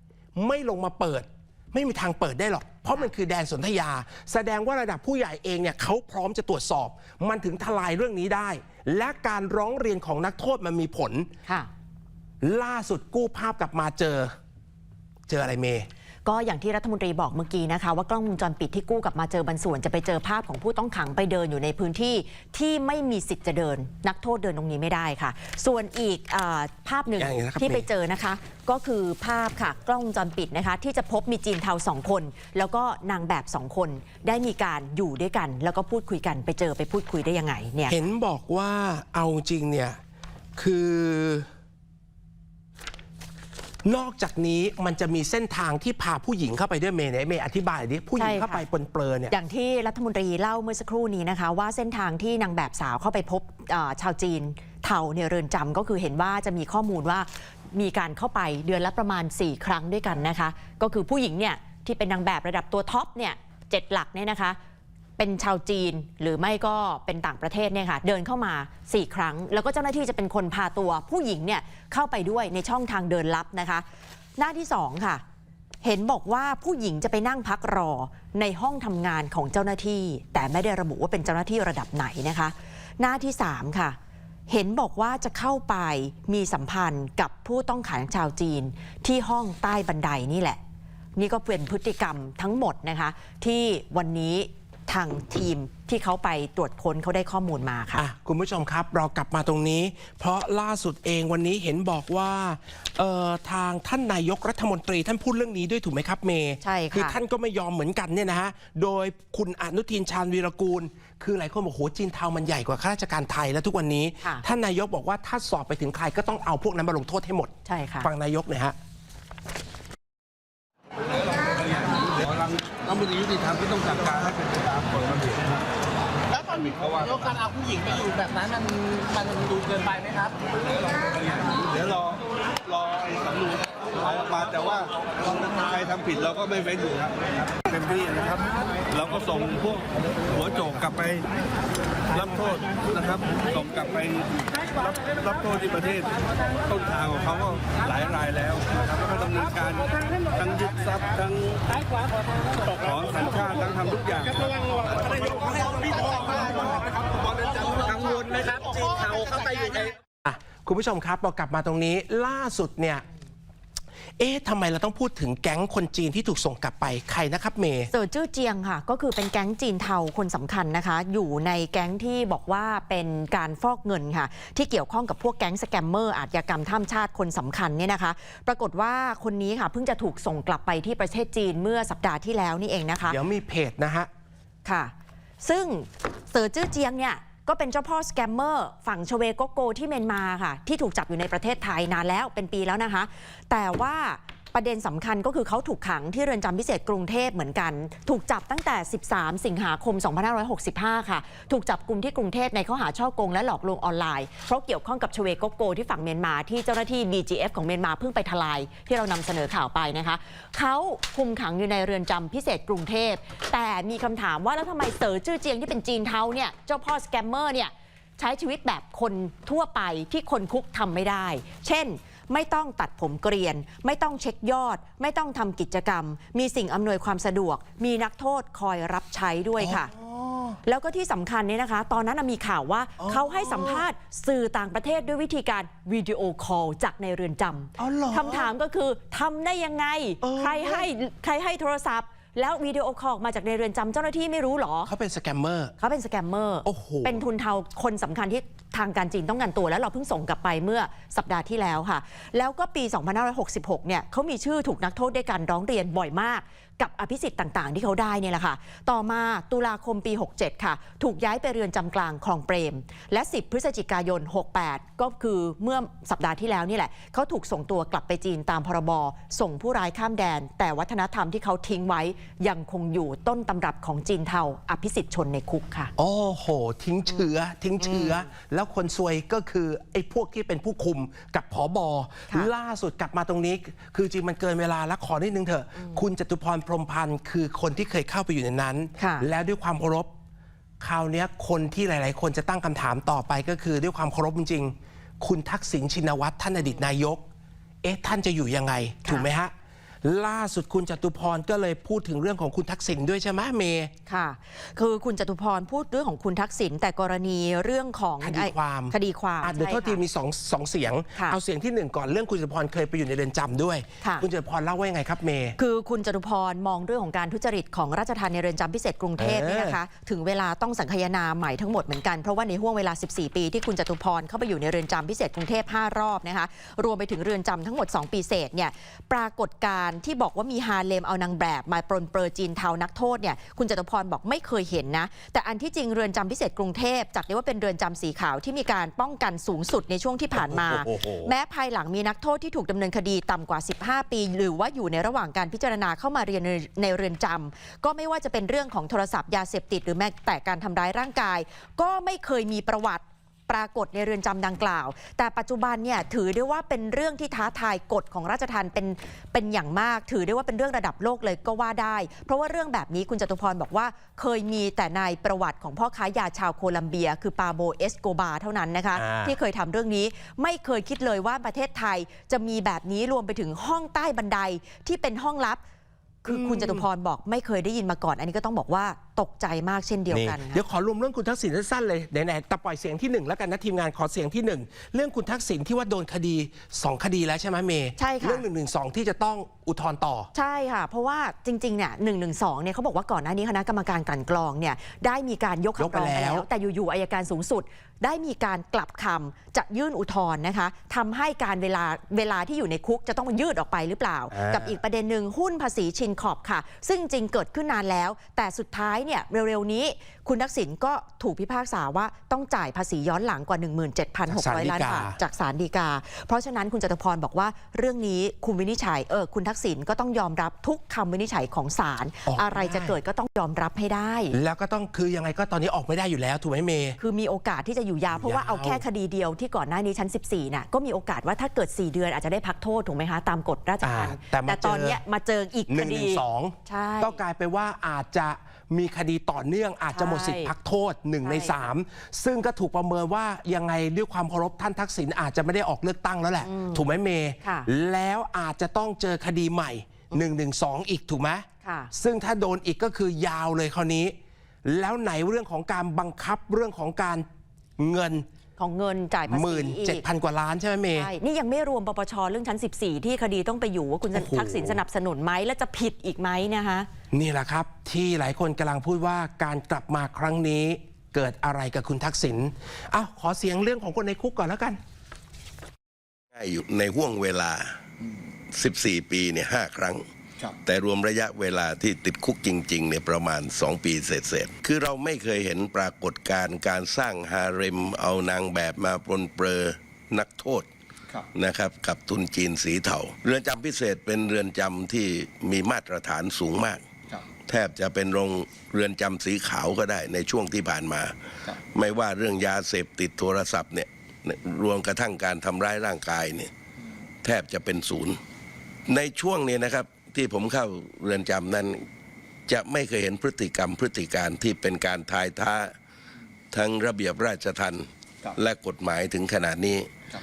ไม่ลงมาเปิด ไม่มีทางเปิดได้หรอก เพราะมันคือแดนสนธยา แสดงว่าระดับผู้ใหญ่เองเนี่ยเขาพร้อมจะตรวจสอบ มันถึงทลายเรื่องนี้ได้ และการร้องเรียนของนักโทษมันมีผล ค่ะ ล่าสุดกู้ภาพกลับมาเจอ เจออะไรเมย์ก็อย่างที่รัฐมนตรีบอกเมื่อกี้นะคะ ว่ากล้องวงจรปิดที่กู้กลับมาเจอบางส่วนจะไปเจอภาพของผู้ต้องขังไปเดินอยู่ในพื้นที่ที่ไม่มีสิทธิ์จะเดิน นักโทษเดินตรงนี้ไม่ได้ค่ะ ส่วนอีกอาภาพหนึ่งอย่างนี้นะครับที่ไปนี่เจอนะคะ ก็คือภาพค่ะกล้องวงจรปิดนะคะ ที่จะพบมีจีนเทาสองคน แล้วก็นางแบบสองคน ได้มีการอยู่ด้วยกัน แล้วก็พูดคุยกันไปเจอไปพูดคุยได้ยังไงเนี่ยเห็นบอกว่าเอาจริงเนี่ยคือ นอกจากนี้มันจะมีเส้นทางที่พาผู้หญิงเข้าไปด้วยเมย์เนี่ยเมย์อธิบายดิผู้หญิงใช่ค่ะเข้าไปปนเปลือเนี่ยอย่างที่รัฐมนตรีเล่าเมื่อสักครู่นี้นะคะ ว่าเส้นทางที่นางแบบสาวเข้าไปพบเอ่อชาวจีนเทาในเรือนจำก็คือเห็นว่าจะมีข้อมูลว่ามีการเข้าไปเดือนละประมาณ 4 ครั้งด้วยกันนะคะ ก็คือผู้หญิงเนี่ยที่เป็นนางแบบระดับตัวท็อปเนี่ยเจ็ดหลักเนี่ยนะคะ เป็นชาวจีนหรือไม่ก็เป็นต่างประเทศเนี่ยค่ะเดินเข้ามา 4 ครั้ง แล้วก็เจ้าหน้าที่จะเป็นคนพาตัวผู้หญิงเนี่ยเข้าไปด้วยในช่องทางเดินลับนะคะ หน้าที่สองค่ะ เห็นบอกว่าผู้หญิงจะไปนั่งพักรอในห้องทำงานของเจ้าหน้าที่ แต่ไม่ได้ระบุว่าเป็นเจ้าหน้าที่ระดับไหนนะคะ หน้าที่ 3 ค่ะเห็นบอกว่าจะเข้าไปมีสัมพันธ์กับผู้ต้องขังชาวจีนที่ห้องใต้บันไดนี่แหละ นี่ก็เป็นพฤติกรรมทั้งหมดนะคะ ที่วันนี้ ทางทีมที่เขาไปตรวจค้นเขาได้ข้อมูลมาค่ะ อะคุณผู้ชมครับเรากลับมาตรงนี้ เพราะล่าสุดเองวันนี้เห็นบอกว่าเอ่อทางท่านนายกรัฐมนตรีท่านพูดเรื่องนี้ด้วยถูกไหมครับเมย์ใช่ค่ะ คือท่านก็ไม่ยอมเหมือนกันเนี่ยนะฮะโดยคุณอนุทินชาญวีรกูล คือหลายคนบอกโหจีนเทามันใหญ่กว่าข้าราชการไทยแล้วทุกวันนี้ ค่ะท่านนายกบอกว่าถ้าสอบไปถึงใครก็ต้องเอาพวกนั้นมาลงโทษให้หมดใช่ค่ะ ฟังนายกหน่อยฮะรั ฐมนตรียุติธรรมก็ต้องจัดการให้เป็นไปตามกฎระเบียบแล้วตอนนี้นายกการเอาผู้หญิงไปอยู่แบบนั้นมันมันดูเกินไปไหมครับ เดี๋ยวรอรอไอ้สำนว นออกมาแต่ว่าใครทำผิดเราก็ไม่เว้นอยู่ครับเต็มที่นะครับ เราก็ส่งพวกหัวโจกกลับไปรับโทษนะครับส่งกลับไปรับรับโทษที่ประเทศต้นทางของเขาก็หลายรายแล้วนะครับแล้วก็ดำเนินการทั้งยึดทรัพย์ทั้งถอนสัญชาติทั้งทำทุกอย่างกังวลไหมครับจีนเทาเข้าไปอยู่ในอะคุณผู้ชมครับเรากลับมาตรงนี้ล่าสุดเนี่ย เอ๊ะทำไมเราต้องพูดถึงแก๊งคนจีนที่ถูกส่งกลับไปใครนะครับเมย์เซอร์จื้อเจียงค่ะ ก็คือเป็นแก๊งจีนเทาคนสำคัญนะคะ อยู่ในแก๊งที่บอกว่าเป็นการฟอกเงินค่ะ ที่เกี่ยวข้องกับพวกแก๊งสแกมเมอร์อาชญากรรมท่ามชาติคนสำคัญเนี่ยนะคะ ปรากฏว่าคนนี้ค่ะเพิ่งจะถูกส่งกลับไปที่ประเทศจีนเมื่อสัปดาห์ที่แล้วนี่เองนะคะ เดี๋ยวมีเพจนะฮะค่ะ ซึ่งเซอร์จื้อเจียงเนี่ย ก็เป็นเจ้าพ่อสแกมเมอร์ฝั่งชเวโกโกที่เมียนมาค่ะ ที่ถูกจับอยู่ในประเทศไทยนานแล้วเป็นปีแล้วนะคะ แต่ว่า ประเด็นสำคัญก็คือเขาถูกขังที่เรือนจำพิเศษกรุงเทพเหมือนกัน ถูกจับตั้งแต่ 13 สิงหาคม 2565 ค่ะ ถูกจับกลุ่มที่กรุงเทพในข้อหาช่อโกงและหลอกลวงออนไลน์เพราะเกี่ยวข้องกับชเวโกโกที่ฝั่งเมียนมาที่เจ้าหน้าที่ BGF ของเมียนมาเพิ่งไปทลาย ที่เรานำเสนอข่าวไปนะคะเขาคุมขังอยู่ในเรือนจำพิเศษกรุงเทพ แต่มีคำถามว่าแล้วทำไมเต๋อจื้อเจียงที่เป็นจีนเทาเนี่ยเจ้าพ่อสแกมเมอร์เนี่ยใช้ชีวิตแบบคนทั่วไปที่คนคุกทำไม่ได้ เช่น ไม่ต้องตัดผมเกรียน ไม่ต้องเช็คยอด ไม่ต้องทำกิจกรรม มีสิ่งอำนวยความสะดวก มีนักโทษคอยรับใช้ด้วยค่ะ แล้วก็ที่สำคัญเนี่ยนะคะ ตอนนั้นนะมีข่าวว่าเขาให้สัมภาษณ์สื่อต่างประเทศด้วยวิธีการวิดีโอคอลจากในเรือนจอ๋อเหรอำคำถามก็คือทำได้ยังไง เออ ใครให้ใครให้โทรศัพท์ แล้ววิดีโอคอลออกมาจากในเรือนจำเจ้าหน้าที่ไม่รู้เหรอ เขาเป็นสแกมเมอร์ เขาเป็นสแกมเมอร์ โอ้โห เป็นทุนเทาคนสำคัญที่ ทางการจีนต้องการตัวแล้วเราเพิ่งส่งกลับไปเมื่อสัปดาห์ที่แล้วค่ะ แล้วก็ปี 2566 เนี่ยเขามีชื่อถูกนักโทษด้วยกันร้องเรียนบ่อยมาก กับอภิสิทธิ์ต่างๆ ที่เขาได้เนี่ยแหละค่ะ ต่อมาตุลาคมปี 67 ค่ะ ถูกย้ายไปเรือนจำกลางคลองเปรม และ 10 พฤศจิกายน 68 ก็คือเมื่อสัปดาห์ที่แล้วนี่แหละ เขาถูกส่งตัวกลับไปจีนตามพรบ ส่งผู้ร้ายข้ามแดน แต่วัฒนธรรมที่เขาทิ้งไว้ยังคงอยู่ต้นตำรับของจีนเทาอภิสิทธิ์ชนในคุกค่ะ โอ้โห ทิ้งเชื้อทิ้งเชื้อ แล้วคนซวยก็คือไอ้พวกที่เป็นผู้คุมกับผอบอค่ะล่าสุดกลับมาตรงนี้ คือจริงมันเกินเวลาแล้วขอนิดนึงเถอะ คุณจตุพรพรหมพันธ์คือคนที่เคยเข้าไปอยู่ในนั้นค่ะแล้วด้วยความเคารพคราวเนี้ยคนที่หลาย ๆ คนจะตั้งคำถามต่อไปก็คือด้วยความเคารพจริงๆคุณทักษิณชินวัตรท่านอดีตนายก เอ๊ะท่านจะอยู่ยังไง ถูกไหมฮะ ล่าสุดคุณจตุพรก็เลยพูดถึงเรื่องของคุณทักษิณด้วยใช่ไหมเมย์ค่ะ คือคุณจตุพรพูดเรื่องของคุณทักษิณแต่กรณีเรื่องของคดีความคดีความอะเดี๋ยวโทษใช่ทีค่ะมีสองสองเสียงค่ะเอาเสียงที่หนึ่งก่อนเรื่องคุณจตุพรเคยไปอยู่ในเรือนจำด้วยค่ะคุณจตุพรเล่าว่ายังไงครับเมย์คือคุณจตุพรมองเรื่องของการทุจริตของราชทัณฑ์ในเรือนจำพิเศษกรุงเทพเออเนี่ยนะคะถึงเวลาต้องสังคายนาใหม่ทั้งหมดเหมือนกันเพราะว่าในห่วงเวลา 14 ปีที่คุณจตุพรเข้าไปอยู่ในเรือนจำพิเศษกรุงเทพ5รอบนะคะรวมไปถึงเรือนจำทั้งหมด 2 ปีเศษเนี่ยปรากฏการณ์ที่บอกว่ามีฮาเลมเอานางแบบ มาปรนเปรอจีนเทานักโทษเนี่ยคุณจตุพรบอกไม่เคยเห็นนะ แต่อันที่จริงเรือนจำพิเศษกรุงเทพจัดได้ว่าเป็นเรือนจำสีขาวที่มีการป้องกันสูงสุดในช่วงที่ผ่านมาโอ้โหแม้ภายหลังมีนักโทษที่ถูกดำเนินคดีต่ำกว่า 15 ปี หรือว่าอยู่ในระหว่างการพิจารณาเข้ามาเรียนในในเรือนจำก็ไม่ว่าจะเป็นเรื่องของโทรศัพท์ยาเสพติดหรือแม้แต่การทำร้ายร่างกาย ก็ไม่เคยมีประวัติ ปรากฏในเรือนจำดังกล่าว แต่ปัจจุบันเนี่ยถือได้ว่าเป็นเรื่องที่ท้าทายกฎของราชทัณฑ์เป็นเป็นอย่างมาก ถือได้ว่าเป็นเรื่องระดับโลกเลยก็ว่าได้ เพราะว่าเรื่องแบบนี้คุณจตุพรบอกว่า เคยมีแต่ในประวัติของพ่อค้ายาชาวโคลัมเบีย คือปาโบเอสโกบาเท่านั้นนะคะอ่าที่เคยทำเรื่องนี้ไม่เคยคิดเลยว่าประเทศไทยจะมีแบบนี้รวมไปถึงห้องใต้บันไดที่เป็นห้องลับ คือคุณจตุพรบอกไม่เคยได้ยินมาก่อน อันนี้ก็ต้องบอกว่าตกใจมากเช่นเดียวกันนี่ค่ะเดี๋ยวขอรวมเรื่องคุณทักษิณสั้นๆเลยไหนๆแต่ปล่อยเสียงที่หนึ่งแล้วกันนะทีมงานขอเสียงที่หนึ่งเรื่องคุณทักษิณที่ว่าโดนคดีสองคดีแล้วใช่ไหมเมย์ใช่ค่ะเรื่องหนึ่งหนึ่งสองที่จะต้องอุทธรณ์ต่อ ใช่ค่ะ เพราะว่าจริงๆเนี่ยหนึ่งหนึ่งสองเนี่ยเขาบอกว่าก่อนหน้านี้คณะกรรมการกลั่นกรองเนี่ยได้มีการยกยกคำไปร้องไปแล้แล้ววแต่อยู่ๆอายการสูงสุด ได้มีการกลับคำจะยื่นอุทธรณ์นะคะทำให้การเวลาเวลาที่อยู่ในคุกจะต้องยืดออกไปหรือเปล่าอ่ากักับอีกประเด็นหนึ่งหุ้นภาษีชินขอบค่ะ ซึ่งจริงเกิดขึ้นนานแล้ว แต่สุดท้ายเนี่ยเร็วๆนี้คุณทักษิณก็ถูกพิพากษาว่าต้องจ่ายภาษีย้อนหลังกว่า 17,600 ล้านบาทจากศาลฎีกา เพราะฉะนั้นคุณจตุพรบอกว่าเรื่องนี้คุณวินิจฉัยเออคุณทักษิณก็ต้องยอมรับทุกคำวินิจฉัยของศาลออกไม่อะไรจะได้เกิดก็ต้องยอมรับให้ได้ แล้วก็ต้องคือยังไงก็ตอนนี้ออกไม่ได้อยู่แล้วถูกไหมเมย์คือมีโอกาสที่จะอยู่ยาวเพราะว่าเอาแค่คดีเดียวที่ก่อนหน้านี้ชั้น 14น่ะก็มีโอกาสว่าถ้าเกิด 4 เดือนอาจจะได้พักโทษถูกไหมคะตามกฎราชทัณฑ์อ่าแต่มาแต่ตอนเนี้ยมาเจออีกหคนึ่งหดีนึ่งสองใช่ก็กลายเป็นว่าอาจจะ มีคดีต่อเนื่องอาจจะหมดสิทธิ์พักโทษหนึ่งในใช่สามซึ่งก็ถูกประเมินว่ายังไงด้วยความเคารพท่านทักษิณอาจจะไม่ได้ออกเลือกตั้งแล้วแหละ ถูกไหมเมย์ค่ะแล้วอาจจะต้องเจอคดีใหม่1นึอีกถูกไหมค่ะซึ่งถ้าโดนอีกก็คือยาวเลยคราวนี้ แล้วไหนเรื่องของการบังคับเรื่องของการเงิน ของเงินจ่ายภาหษีมื่นอีเจ็ดกพันกว่าล้านใช่ไหมเมย์ ใช่ นี่ยังไม่รวมปปชเรื่องชั้น 14 ที่คดีต้องไปอยู่ว่าคุณโอ้โห ทักษิณสนับสนุนไหมและจะผิดอีกไหมนะคะ นี่แหละครับ ที่หลายคนกำลังพูดว่าการกลับมาครั้งนี้เกิดอะไรกับคุณทักษิณอ้าวขอเสียงเรื่องของคนในคุกก่อนแล้วกันง่ายอยู่ในห่วงเวลา 14 ปีเนี่ยห้าครั้ง แต่รวมระยะเวลาที่ติดคุกจริงๆเนี่ยประมาณ 2 ปีเศษๆคือเราไม่เคยเห็นปรากฏการณ์การสร้างฮาเร็มเอานางแบบมาปลนเปลือนักโทษนะครับกับทุนจีนสีเทาเรือนจำพิเศษเป็นเรือนจำที่มีมาตรฐานสูงมาก แทบจะเป็นโรงเรือนจำสีขาวก็ได้ในช่วงที่ผ่านมา ไม่ว่าเรื่องยาเสพติดโทรศัพท์เนี่ยรวมกระทั่งการทำร้ายร่างกายเนี่ยแทบจะเป็นศูนย์ ในช่วงนี้นะครับ ที่ผมเข้าเรือนจำนั้น จะไม่เคยเห็นพฤติกรรมพฤติการที่เป็นการทายท้าทั้งระเบียบราชทัณฑ์และกฎหมายถึงขนาดนี้